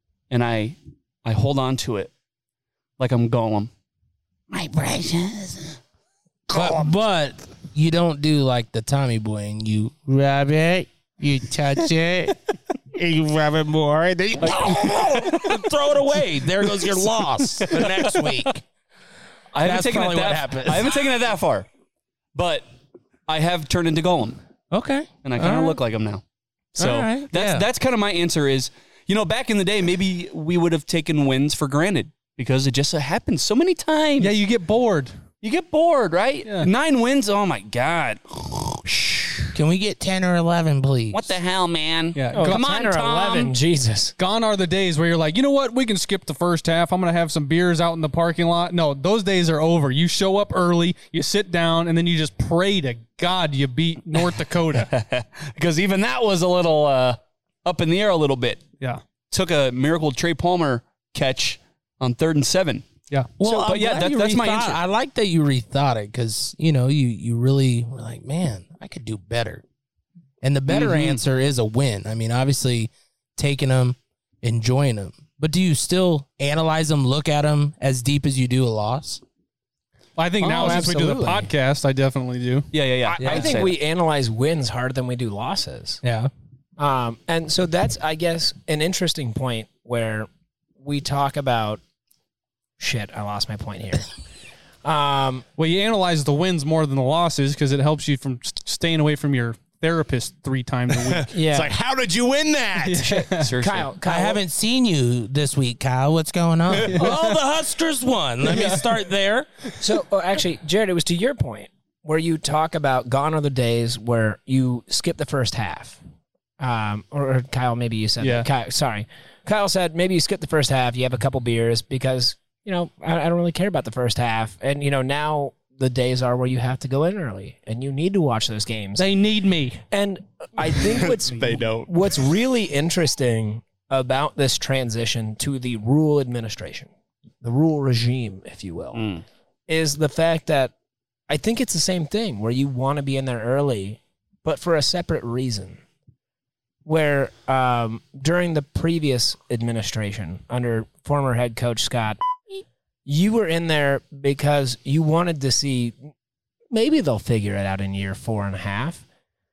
And I I hold on to it like I'm Golem. My precious. But, but you don't do like the Tommy Boy and you rub it, you touch it, and you rub it more, and then you throw it away. There goes your loss the next week. I haven't That's taken it probably what that happens. I haven't taken it that far. But I have turned into Golem. Okay. And I kind of All right. look like him now. So All right, that's yeah. that's kind of my answer is, you know, back in the day, maybe we would have taken wins for granted because it just uh, happened so many times. Yeah, you get bored. You get bored, right? Nine wins. Oh my god. Can we get ten or eleven, please? What the hell, man? Yeah, Oh, go- come on, Tom. Jesus. Gone are the days where you're like, you know what? We can skip the first half. I'm going to have some beers out in the parking lot. No, those days are over. You show up early, you sit down, and then you just pray to God you beat North Dakota. because even that was a little uh, up in the air a little bit. Yeah. Took a miracle Trey Palmer catch on third and seven. Yeah. Well, uh, but yeah, that, that's my answer. I like that you rethought it because you know you you really were like, man, I could do better. And the better Mhm. answer is a win. I mean, obviously, taking them, enjoying them. But do you still analyze them, look at them as deep as you do a loss? I think now since we do the podcast, I definitely do. Yeah, yeah, yeah. I think we analyze wins harder than we do losses. Yeah. Um, and so that's, I guess, an interesting point where we talk about shit. I lost my point here. Um, well, you analyze the wins more than the losses because it helps you from s- staying away from your therapist three times a week. Yeah. It's like, how did you win that? Kyle, I haven't seen you this week, Kyle. What's going on? oh, the Huskers won. Let me start there. So oh, actually, Jared, it was to your point where you talk about gone are the days where you skip the first half. Um, or, or Kyle, maybe you said Yeah. that. Kyle, sorry, Kyle said maybe you skip the first half. You have a couple beers because you know I, I don't really care about the first half, and you know now the days are where you have to go in early and you need to watch those games. They need me, and I think what's They don't. what's really interesting about this transition to the rural administration, the rural regime, if you will, is the fact that I think it's the same thing where you want to be in there early, but for a separate reason. Where um, during the previous administration, under former head coach Scott, you were in there because you wanted to see maybe they'll figure it out in year four and a half.